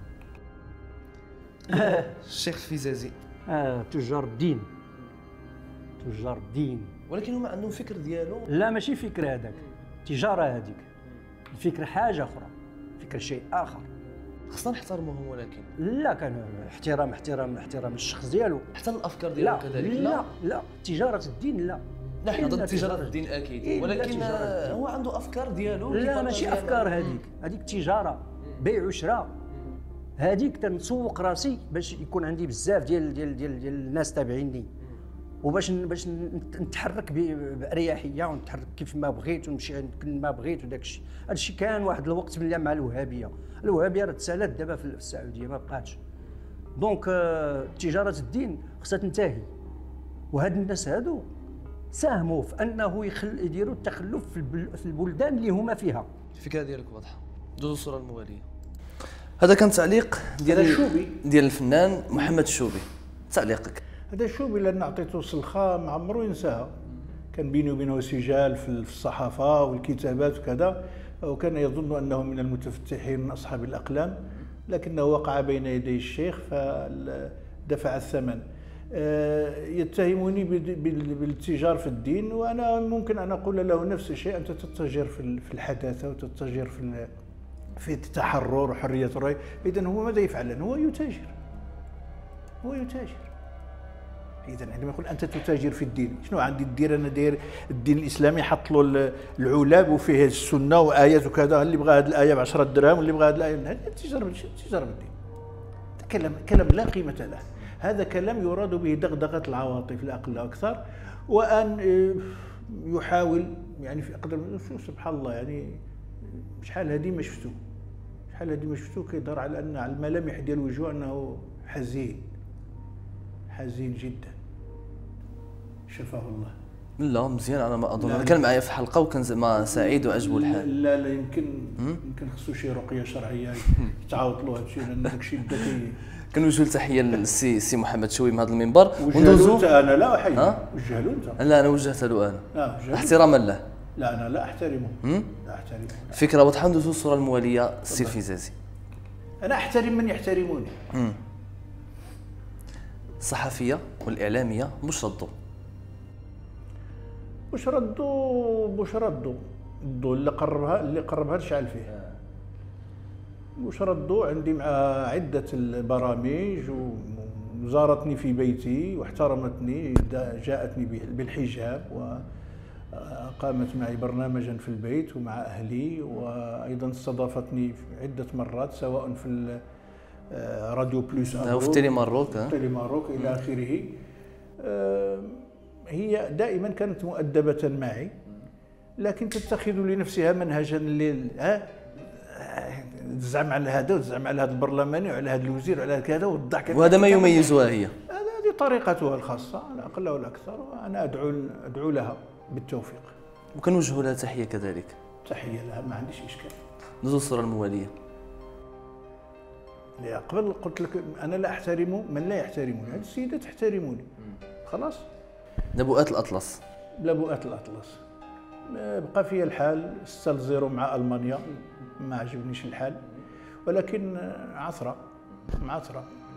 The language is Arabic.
الشيخ فيزازي. آه تجار الدين تجار الدين ولكن هما عندهم فكر ديالو لا ماشي فكر هذاك. تجارة هذيك. الفكر حاجة أخرى. فكر شيء آخر. خصنا نحترموهم ولكن. لا كان احترام احترام احترام الشخص ديالو. حتى الأفكار ديالو كذلك لا لا. لا. تجارة الدين لا. نحن ضد تجارة الدين أكيد. ولكن هو عنده أفكار ديالو لا ماشي أفكار هذيك. هذيك تجارة بيع وشراء. هذيك تنسوق راسي باش يكون عندي بزاف ديال ديال ديال, ديال الناس تابعيني. وباش باش نتحرك بأريحية ونتحرك كيف ما بغيت ونمشي ما بغيت وداك الشيء هذا الشيء كان واحد الوقت ملي مع الوهابية. الوهابية راه تسالات دابا في السعودية ما بقاتش. دونك آه، تجارة الدين خصها تنتهي. وهاد الناس هادو ساهموا في أنه يخل يديروا التخلف في البلدان اللي هما فيها. الفكرة ديالك واضحة. دوز الصورة المواليه هذا كان تعليق ديال الشوبي ديال الفنان محمد الشوبي تعليقك. هذا الشوبي لأن عطيته سلخه ما عمرو ينساها. كان بيني وبينه سجال في الصحافة والكتابات وكذا وكان يظن أنه من المتفتحين من أصحاب الأقلام لكنه وقع بين يدي الشيخ فدفع الثمن. آه، يتهمني بالاتجار في الدين وأنا ممكن أن أقول له نفس الشيء أنت تتجر في الحداثة وتتجر في في التحرر وحرية الرأي اذا هو ماذا يفعل؟ هو يتاجر. هو يتاجر. اذا عندما يقول أنت تتاجر في الدين شنو عندي الدير أنا داير الدين الإسلامي حط له العلاب وفيه السنة وآيات وكذا اللي بغى هذه الآية ب 10 دراهم واللي بغى هذه الآية التجاره التجاره بالدين كلام كلام لا قيمة له. هذا كلام يراد به دغدغة العواطف لا أقل أكثر وأن آه، يحاول يعني في أقدر سبحان الله يعني شحال هذه ما شفتو. شحال هذه ما شفتو كيظهر على أن على الملامح ديال الوجوه أنه حزين. حزين جدا. شفاه الله. لا مزيان. أنا ما أظن. كان معايا في حلقة وكان زعما سعيد وعجبو الحال. لا لا يمكن يمكن خصو شي رقية شرعية. تعاود له هادشي لأن داكشي بدأ كنوجهوا التحيه للسي سي محمد شوي من هذا المنبر. وندوزو. أنت؟ أنا لا أحيي. وجه له أنت؟ لا أنا وجهت له أنا. لا احتراما له. لا أنا لا أحترمه. لا أحترمه. فكرة واضحة. ندوزو الصورة الموالية السي الفيزازي أنا أحترم من يحترموني. الصحفيه والإعلامية مش ردوا مش ردوا مش ردوا ردوا اللي قربها اللي قربها شعل فيه. مش ردوا عندي مع عدة البرامج وزارتني في بيتي واحترمتني جاءتني بالحجاب وقامت معي برنامجا في البيت ومع أهلي وأيضا استضافتني عدة مرات سواء في آه، راديو بلوس أو في تيلي ماروك تيلي ماروك إلى آخره. آه، هي دائما كانت مؤدبة معي لكن تتخذ لنفسها منهجا لل ها؟ تزعم على هذا وتزعم على هذا البرلماني وعلى هذا الوزير وعلى كذا وتضحك وهذا ما يميزها هي. هذه طريقتها الخاصة لا أقل ولا أكثر وأنا أدعو أدعو لها بالتوفيق. وكنوجه لها تحية كذلك. تحية لها ما عنديش إشكال. نزول الصورة الموالية. لا قبل قلت لك أنا لا أحترم من لا يحترمني هذه السيدة تحترمني. خلاص؟ نبوءات الأطلس. نبوءات الأطلس. بقى فيها الحال 6 0 مع ألمانيا ما عجبنيش الحال. ولكن عثرة معثره